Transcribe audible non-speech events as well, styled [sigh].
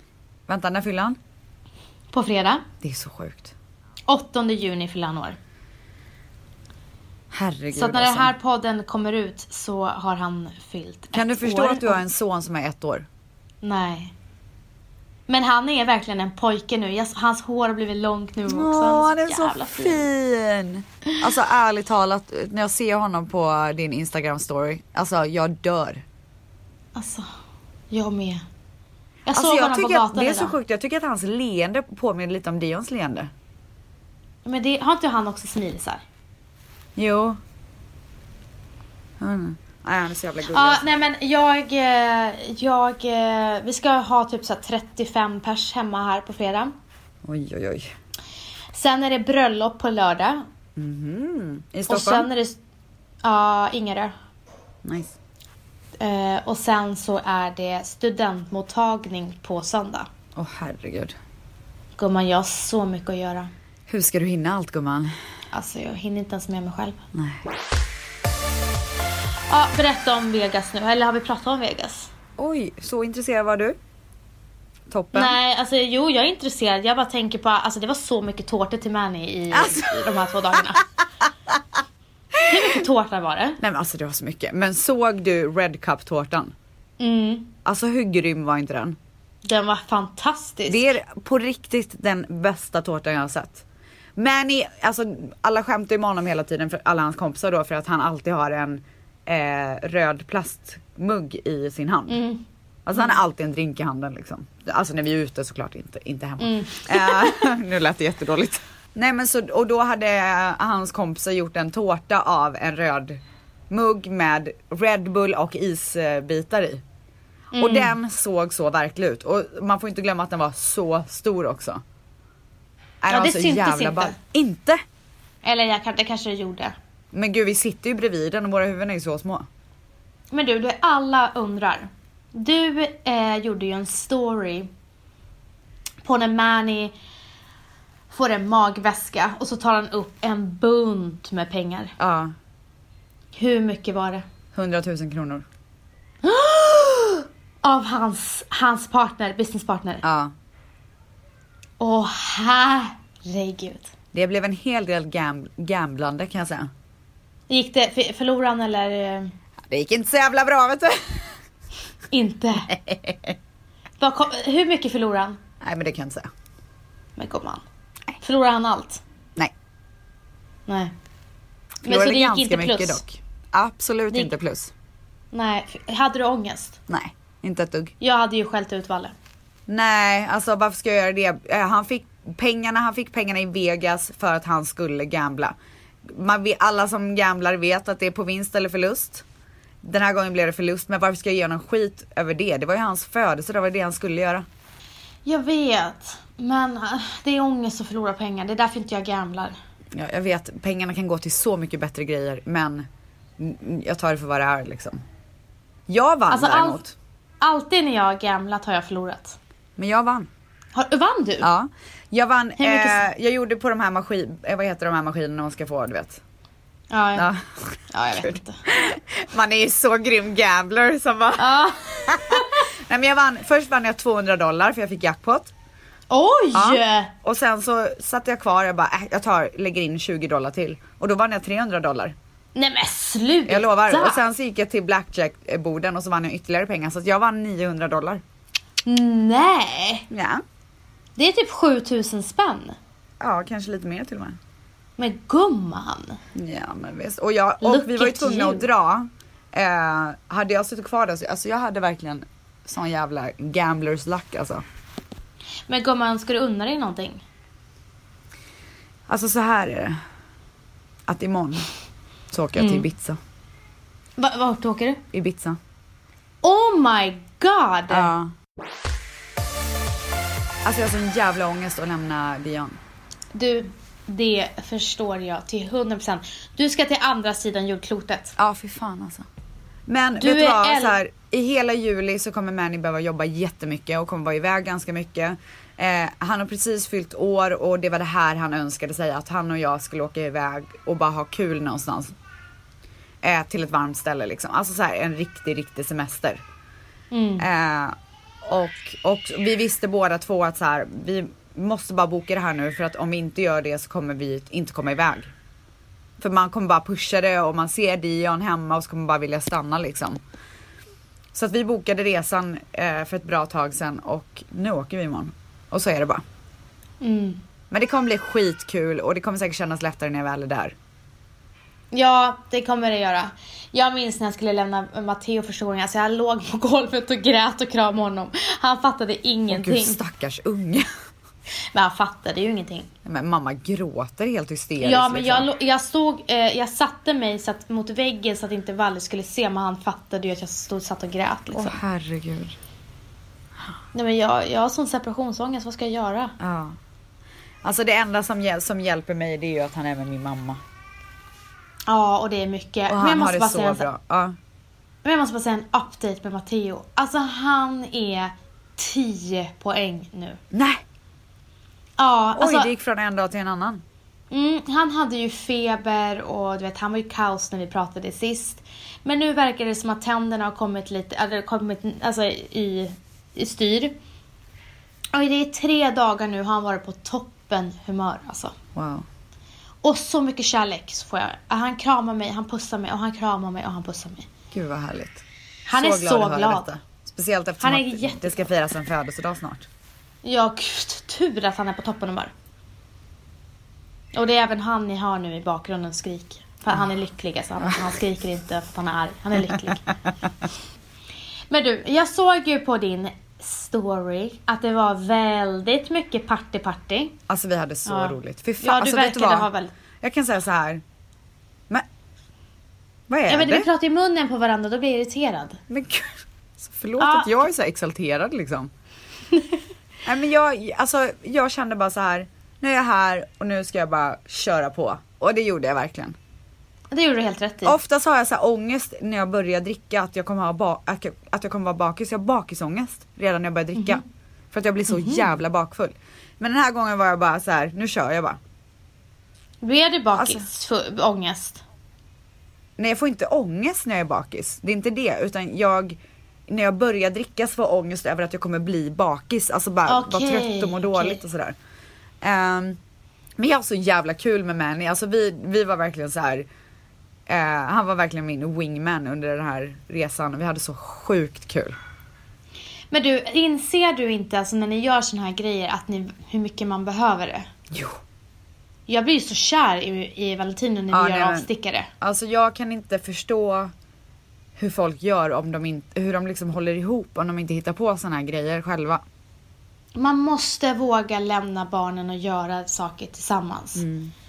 Vänta, när fyller han? på fredag. Det är så sjukt. 8 juni fyller han år. Herregud så att när alltså. den här podden kommer ut så har han fyllt Kan du ett förstå år. att du har en son som är ett år? Nej. Men han är verkligen en pojke nu. Jag- Hans hår har blivit långt nu också. Åh, han är så jävla fin! Alltså ärligt talat, när jag ser honom på din Instagram story, alltså jag dör. Alltså, jag med. Jag Alltså såg jag honom på tycker gatan att, det är så idag. sjukt, jag tycker att hans leende påminner lite om Dions leende. Men det, har inte han också smilisar? Jo. Mm. Nej, han är så jävla gullig. Ja, alltså. nej men jag, eh, jag, eh, vi ska ha typ så här 35 pers hemma här på fredag. Oj, oj, oj. Sen är det bröllop på lördag. Mhm. I Mm. Och Stockholm? sen är det, ja, Ingarö. Nice. Eh, och sen så är det studentmottagning på söndag. Åh herregud. Gumman, jag har så mycket att göra. Hur ska du hinna allt gumman? Alltså, jag hinner inte ens med mig själv. Nej. Ja, berätta om Vegas nu. Eller har vi pratat om Vegas? Oj, så intresserad var du. Toppen. Nej, alltså jo jag är intresserad. Jag bara tänker på, alltså det var så mycket tårta till Mani i, Alltså. i de här två [laughs] dagarna. Hur mycket tårta var det? Nej men alltså det var så mycket. Men såg du Red Cup tårtan? Mm, Alltså hur grym var inte den? den var fantastisk. Det är på riktigt den bästa tårtan jag har sett. Manny, alltså alla skämtar ju med honom hela tiden, för alla hans kompisar då, för att han alltid har en eh, röd plastmugg i sin hand. Mm. Alltså han har alltid en drink i handen liksom. Alltså när vi är ute såklart, inte, inte hemma. Eh, [laughs] nu lät det jättedåligt. Nej men så, och då hade hans kompisar gjort en tårta av en röd mugg med Red Bull och isbitar i. Mm. Och den såg så verklig ut. Och man får inte glömma att den var så stor också. Nej, den Ja, var det så syntes jävla inte. ball. Inte? Eller jag, kan- det kanske det gjorde. Men gud vi sitter ju bredvid den och våra huvuden är ju så små. Men du, det alla undrar. Du eh, gjorde ju en story på när Manny får en magväska och så tar han upp en bunt med pengar. Ja, Hur mycket var det? [gasps] 100 000 kronor. Av hans, hans partner, businesspartner. Ja. Åh herregud. Det blev en hel del gam- gamblande kan jag säga. Gick det, för- förlorade han eller eh, Det gick inte så jävla bra [laughs] vet du. inte? Vad kom, hur mycket förlorade han? Nej men det kan jag inte säga. Men gumman. Förlorade han allt? Nej. Nej. Men så Förlorade det gick ganska inte plus? mycket dock. Absolut Det gick- inte plus. Nej, f- hade du ångest? Nej, inte ett dugg. Jag hade ju skällt ut Valle. Nej, alltså varför ska jag göra det? Eh, Han fick pengarna, han fick pengarna i Vegas för att han skulle gambla. Man vet, alla som gamblar vet att det är på vinst eller förlust. Den här gången blev det förlust, men varför ska jag ge honom skit över det? Det var ju hans födelse, det var det han skulle göra. Jag vet, men eh, det är ångest att förlora pengar. Det är därför inte jag gamblar. Ja, jag vet, pengarna kan gå till så mycket bättre grejer, men mm, jag tar det för vad det är liksom. Jag vann Alltså, allt- däremot. Alltid när jag har gamblat har jag förlorat. Men jag vann. Har, vann du? Ja. Jag vann, Hur mycket- eh, jag gjorde på de här maskin, eh, vad heter de här maskinerna man ska få, du vet. ja, Ja. ja. ja jag Gud. vet inte. Man är ju så grym gambler som bara... Ja. [laughs] Nej men jag vann, först vann jag 200 dollar för jag fick jackpot. Oj! Ja. Och sen så satte jag kvar, jag bara, äh, jag tar, lägger in 20 dollar till. Och då vann jag 300 dollar. Nej men sluta! Jag lovar. Och sen så gick jag till blackjack-borden och så vann jag ytterligare pengar. Så att jag vann 900 dollar. Nej! Ja. Det är typ 7000 spänn. Ja, kanske lite mer till och med. Men gumman! Ja men visst. Och, jag, och Look vi var ju at tvungna you. att dra. Eh, hade jag suttit kvar där så, alltså jag hade verkligen sån jävla gamblers luck alltså. Men gumman, ska du unna dig någonting? Alltså så här är det. Att imorgon så åker jag Mm. till Ibiza. Va, vart åker du? Ibiza. Oh my god! Ja. Alltså jag har sån jävla ångest att lämna Dion. Du, det förstår jag till 100%. Du ska till andra sidan jordklotet. Ja fy fan alltså. Men Du vet du är vad, el- så här, i hela juli så kommer Manny behöva jobba jättemycket och kommer vara iväg ganska mycket. Eh, han har precis fyllt år och det var det här han önskade sig, att han och jag skulle åka iväg och bara ha kul någonstans. Eh, till ett varmt ställe liksom. Alltså så här, en riktig, riktig semester. Mm. Eh, och, och vi visste båda två att så här, vi måste bara boka det här nu för att om vi inte gör det så kommer vi inte komma iväg. För man kommer bara pusha det och man ser Dion hemma och så kommer man bara vilja stanna liksom. Så att vi bokade resan eh, för ett bra tag sedan och nu åker vi imorgon. Och så är det bara. Mm. Men det kommer bli skitkul och det kommer säkert kännas lättare när jag väl är där. Ja, det kommer det göra. Jag minns när jag skulle lämna Matteo första gången. Alltså jag låg på golvet och grät och kramade honom. Han fattade ingenting. Gud stackars unge. [laughs] men han fattade ju ingenting. Men mamma gråter helt hysteriskt Ja, men jag, liksom. lo- jag stod, eh, jag satte mig så att, mot väggen så att inte Valle skulle se. Men han fattade ju att jag stod, satt och grät liksom. Åh herregud. Nej men jag, jag har sån separationsångest. Vad ska jag göra? Ja. Alltså det enda som, hjäl- som hjälper mig det är ju att han är med min mamma. Ja, och det är mycket. Och men han jag har måste det bara så säga en sak. bra. Ja. Men jag måste bara säga en update med Matteo. Alltså han är 10 poäng nu. Nej, Ja, oj alltså, det gick från en dag till en annan. mm, han hade ju feber och du vet, han var ju kaos när vi pratade sist. Men nu verkar det som att tänderna har kommit lite, eller kommit alltså, i, i styr. Och det är tre dagar nu har han varit på toppen humör alltså. Wow. Och så mycket kärlek så får jag. Han kramar mig, han pussar mig och han kramar mig och han pussar mig. Gud vad härligt. Han är så att höra glad. detta. Speciellt eftersom Han är att det jätteglad. ska firas en födelsedag snart. Ja, gud, tur att han är på toppen humör. Och det är även han ni hör nu i bakgrunden skrik. För han är lycklig alltså. Han, han skriker inte för att han är arg. Han är lycklig. Men du, jag såg ju på din story att det var väldigt mycket party-party. Alltså vi hade så Ja. roligt. Fy fan, Ja, du alltså, vet du verkade vad? ha väldigt... Jag kan säga så här. Men vad är Jag vet, det? inte, vi pratar i munnen på varandra, då blir jag irriterad. Men gud, alltså, förlåt Ja. att jag är så här exalterad liksom. nej men jag, alltså, jag kände bara så här. nu är jag här och nu ska jag bara köra på. Och det gjorde jag verkligen. Det gjorde du helt rätt i. Oftast har jag så här ångest när jag börjar dricka att jag kommer, ha ba- att jag- att jag kommer vara bakis. Jag har bakisångest redan när jag börjar dricka. För att jag blir så jävla bakfull. Men den här gången var jag bara så här, nu kör jag bara. Blev du bakis? Alltså- För, ångest? Nej jag får inte ångest när jag är bakis. Det är inte det utan jag när jag börjar dricka så får jag ångest över att jag kommer bli bakis. Alltså bara vara Okej, trött och må okej. dåligt och sådär. Ehm, men jag har så jävla kul med Manny. Alltså vi, vi var verkligen så här. eh, han var verkligen min wingman under den här resan. Vi hade så sjukt kul. Men du, inser du inte alltså när ni gör såna här grejer att ni, hur mycket man behöver det? Jo. Jag blir ju så kär i, i Valentino när vi Ja, gör nej, men- avstickare. Alltså jag kan inte förstå hur folk gör om de inte, hur de liksom håller ihop om de inte hittar på sådana här grejer själva. Man måste våga lämna barnen och göra saker tillsammans. Mm.